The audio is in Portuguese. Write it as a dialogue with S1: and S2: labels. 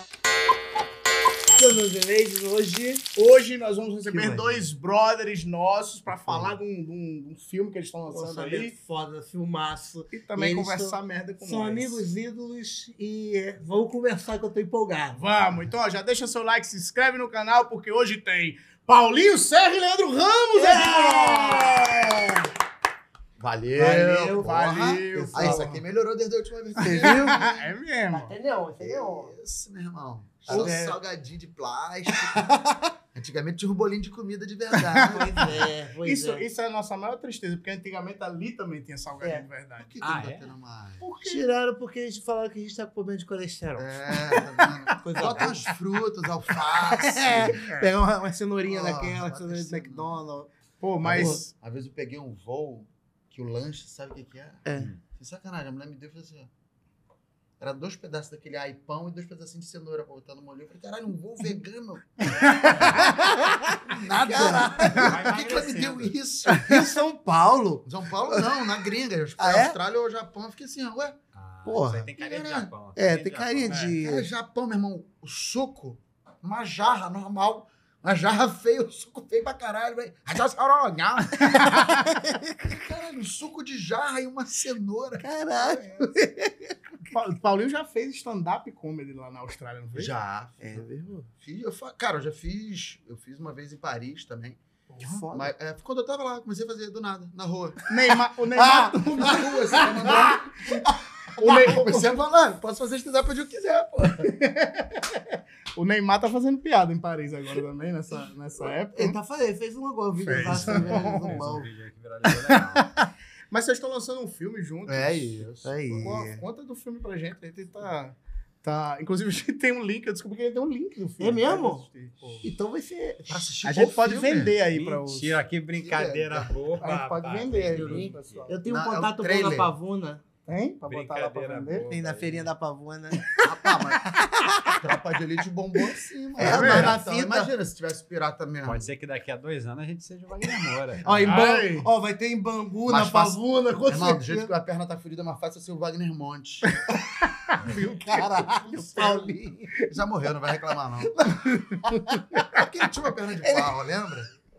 S1: Meus e-mails hoje. Hoje nós vamos
S2: Que
S1: receber
S2: vai.
S1: dois brothers nossos pra falar de um, de um- de um filme que eles estão lançando
S3: Lançamento
S1: aí.
S3: foda, filmaço.
S1: E também
S3: Eles
S1: conversar
S3: são-
S1: merda com
S3: São
S1: nós.
S3: amigos ídolos e é, vamos conversar que eu tô empolgado.
S1: Vamos, então ó, já deixa seu like, se inscreve no canal, porque hoje tem Paulinho Serra e Leandro Ramos aqui com nós.
S4: Valeu!
S3: Valeu,
S4: porra.
S1: valeu,
S4: Ah, isso
S1: porra.
S4: aqui melhorou desde a última vez É que você viu?
S1: É mesmo.
S2: Entendeu?
S4: Isso, meu irmão.
S1: Tá
S4: Só
S1: vendo?
S4: salgadinho de plástico. Antigamente tinha um bolinho de comida de verdade.
S3: Pois é, pois
S1: Isso,
S3: é.
S1: isso é a nossa maior tristeza, porque antigamente ali também tinha salgadinho
S3: É.
S1: de
S4: Por
S1: verdade.
S4: que, que
S3: Ah,
S4: não tá
S3: é?
S4: tendo mais?
S3: Tiraram porque eles falaram que a gente tá com problema de colesterol.
S4: É, tá vendo?
S3: Coisa
S4: Bota
S3: boa.
S4: umas frutas, alface.
S1: É.
S3: Pegar É uma, uma cenourinha
S4: Ah,
S3: daquela,
S4: bota
S3: cenourinha do
S4: cenoura.
S3: McDonald's.
S1: Pô, mas.
S4: Às vezes eu peguei um voo que o lanche, sabe o que que era?
S3: É.
S4: Sem sacanagem, a mulher me deu e falou assim, ó. Era dois pedaços daquele aipão e dois pedacinhos de cenoura pra botar no molho. Eu falei, caralho, um voo vegano. Nada.
S1: Vai
S4: Por que, que ela me deu
S1: emagrecendo.
S4: isso?
S3: Em São Paulo?
S4: São Paulo não, na gringa. Eu fui
S3: Ah, é?
S4: Austrália ou Japão, eu fiquei assim, ué,
S5: Ah,
S3: Porra.
S5: Isso aí tem carinha de
S4: Caralho.
S5: Japão.
S3: É, tem carinha
S1: né?
S5: Japão.
S3: de.
S4: cara, Japão, meu irmão, o suco, uma jarra normal, uma jarra feia, o suco feio pra caralho, velho. Caralho, um suco de jarra e uma cenoura.
S3: Caralho.
S1: É. Pa- Paulinho já fez stand-up comedy lá na Austrália, não fez?
S4: Já.
S3: É, viu?
S4: Fiz, eu fa- cara, eu já fiz, eu fiz uma vez em Paris também.
S3: Que foda.
S4: Mas é, quando eu tava lá, comecei a fazer do nada, na rua.
S1: Neymar, o Neymar.
S4: Na rua, assim, mandando.
S1: o, Ney-
S4: Eu comecei a falar, "Ah, posso fazer stand-up onde eu quiser, pô.
S1: o Neymar tá fazendo piada em Paris agora também, nessa, nessa época.
S3: Ele tá falando, ele fez um agora, um vídeo
S1: Fez.
S3: lá, assim, né,
S5: Fez um
S3: normal.
S5: vídeo aí que viralizou legal.
S1: Mas vocês estão lançando um filme juntos.
S4: É isso.
S3: Aí.
S1: Co- Conta do filme pra gente. A gente tá. tá... Inclusive, a gente tem um link. Eu descobri que a gente tem um link do filme.
S3: É mesmo?
S1: pra assistir. Tipo
S3: Então vai ser.
S4: Pra assistir
S1: A
S4: o
S1: gente pode
S4: filme.
S1: vender aí pra os.
S5: Mentira, que brincadeira boa.
S1: A gente pode
S5: rapaz.
S1: vender aí
S3: Link.
S1: pro pessoal.
S3: Eu tenho
S4: Não,
S3: um
S4: é um
S3: contato bom na
S4: trailer.
S3: Pavuna.
S1: Tem? Pra botar lá pra
S5: Brincadeira
S1: vender?
S5: boa.
S3: Tem na feirinha da Pavuna.
S4: Ah, pá, mas tropa de elite bombou assim, mano.
S3: É,
S4: Era
S1: mas
S3: na
S4: piratão.
S3: fita.
S4: Imagina se tivesse pirata mesmo.
S5: Pode ser que daqui a dois anos a gente seja Wagner Moura.
S3: Ó, em Ban-
S1: Ai.
S3: ó, vai ter em Bangu,
S4: Mais
S3: na
S4: fácil.
S3: Pavuna, com
S4: Irmão, É do jeito
S3: certeza.
S4: que a perna tá ferida, é mais fácil ser o Wagner Monte.
S3: Caralho, Paulinho.
S4: Já morreu, não vai reclamar, não. É porque ele tinha uma perna de pau, lembra?